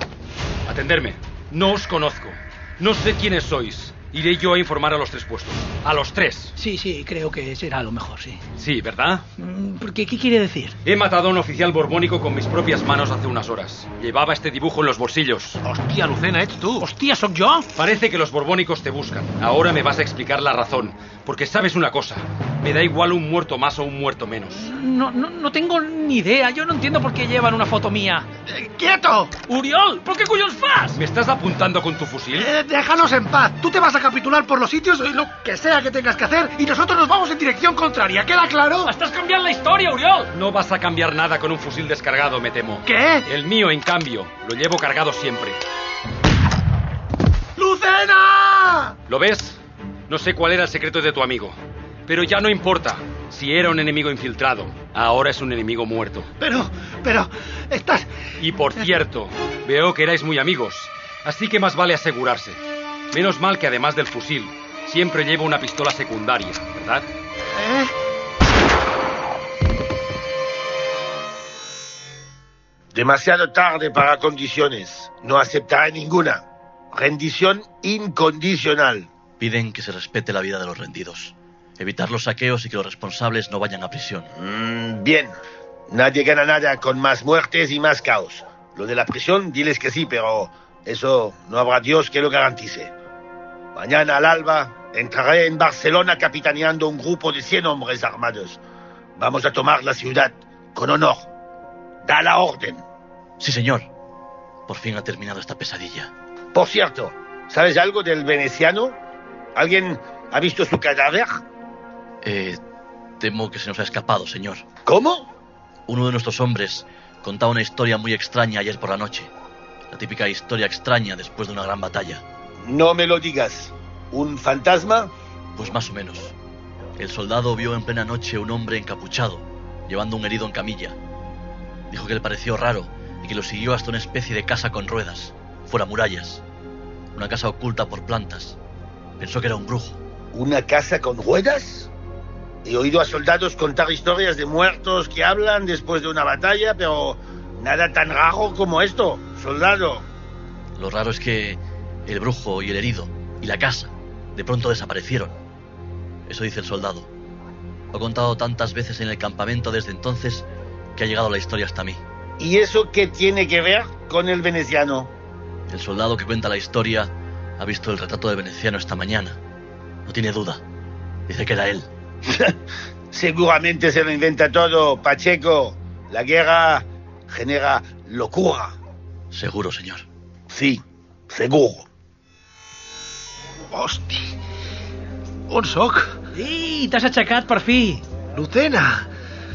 Atenderme. No os conozco. No sé quiénes sois. Iré yo a informar a los tres puestos. A los tres. Sí, sí, creo que será lo mejor, sí. Sí, ¿verdad? Mm, Porque, ¿qué quiere decir? He matado a un oficial borbónico con mis propias manos hace unas horas. Llevaba este dibujo en los bolsillos. Hostia, Lucena, ets tu. Hostia, ¿soc yo? Parece que los borbónicos te buscan. Ahora me vas a explicar la razón. Porque sabes una cosa. Me da igual un muerto más o un muerto menos. No, no, no tengo ni idea. Yo no entiendo por qué llevan una foto mía. ¡Quieto! Uriol, ¿por qué cuyos fas? ¿Me estás apuntando con tu fusil? Eh, déjanos en paz. Tú te vas a capitular por los sitios y lo que sea que tengas que hacer y nosotros nos vamos en dirección contraria. ¿Queda claro? Estás cambiando la historia, Uriol. No vas a cambiar nada con un fusil descargado, me temo. ¿Qué? El mío, en cambio, lo llevo cargado siempre. ¡Lucena! ¿Lo ves? No sé cuál era el secreto de tu amigo. Pero ya no importa si era un enemigo infiltrado. Ahora es un enemigo muerto. Pero, pero, estás... Y por cierto, veo que erais muy amigos. Así que más vale asegurarse. Menos mal que además del fusil, siempre llevo una pistola secundaria, ¿verdad? ¿Eh? Demasiado tarde para condiciones. No aceptaré ninguna. Rendición incondicional. Piden que se respete la vida de los rendidos, evitar los saqueos y que los responsables no vayan a prisión. Mm, bien. Nadie gana nada con más muertes y más caos. Lo de la prisión, diles que sí, pero eso no habrá Dios que lo garantice. Mañana al alba entraré en Barcelona capitaneando un grupo de 100 hombres armados. Vamos a tomar la ciudad con honor. Da la orden. Sí, señor. Por fin ha terminado esta pesadilla. Por cierto, ¿sabes algo del veneciano? ¿Alguien ha visto su cadáver? Eh, temo que se nos ha escapado, señor. ¿Cómo? Uno de nuestros hombres contaba una historia muy extraña ayer por la noche. La típica historia extraña después de una gran batalla. No me lo digas. ¿Un fantasma? Pues más o menos. El soldado vio en plena noche un hombre encapuchado, llevando un herido en camilla. Dijo que le pareció raro y que lo siguió hasta una especie de casa con ruedas, fuera murallas. Una casa oculta por plantas. Pensó que era un brujo. ¿Una casa con ruedas? He oído a soldados contar historias de muertos que hablan después de una batalla, pero nada tan raro como esto, soldado. Lo raro es que el brujo y el herido y la casa de pronto desaparecieron. Eso dice el soldado. Lo he contado tantas veces en el campamento desde entonces que ha llegado la historia hasta mí. ¿Y eso qué tiene que ver con el veneciano? El soldado que cuenta la historia ha visto el retrato del veneciano esta mañana. No tiene duda. Dice que era él. Seguramente se lo inventa todo, Pacheco. La guerra genera locura. Seguro, señor. Sí, seguro. Hostia. On sóc? Ei, t'has aixecat, per fi! Lucena!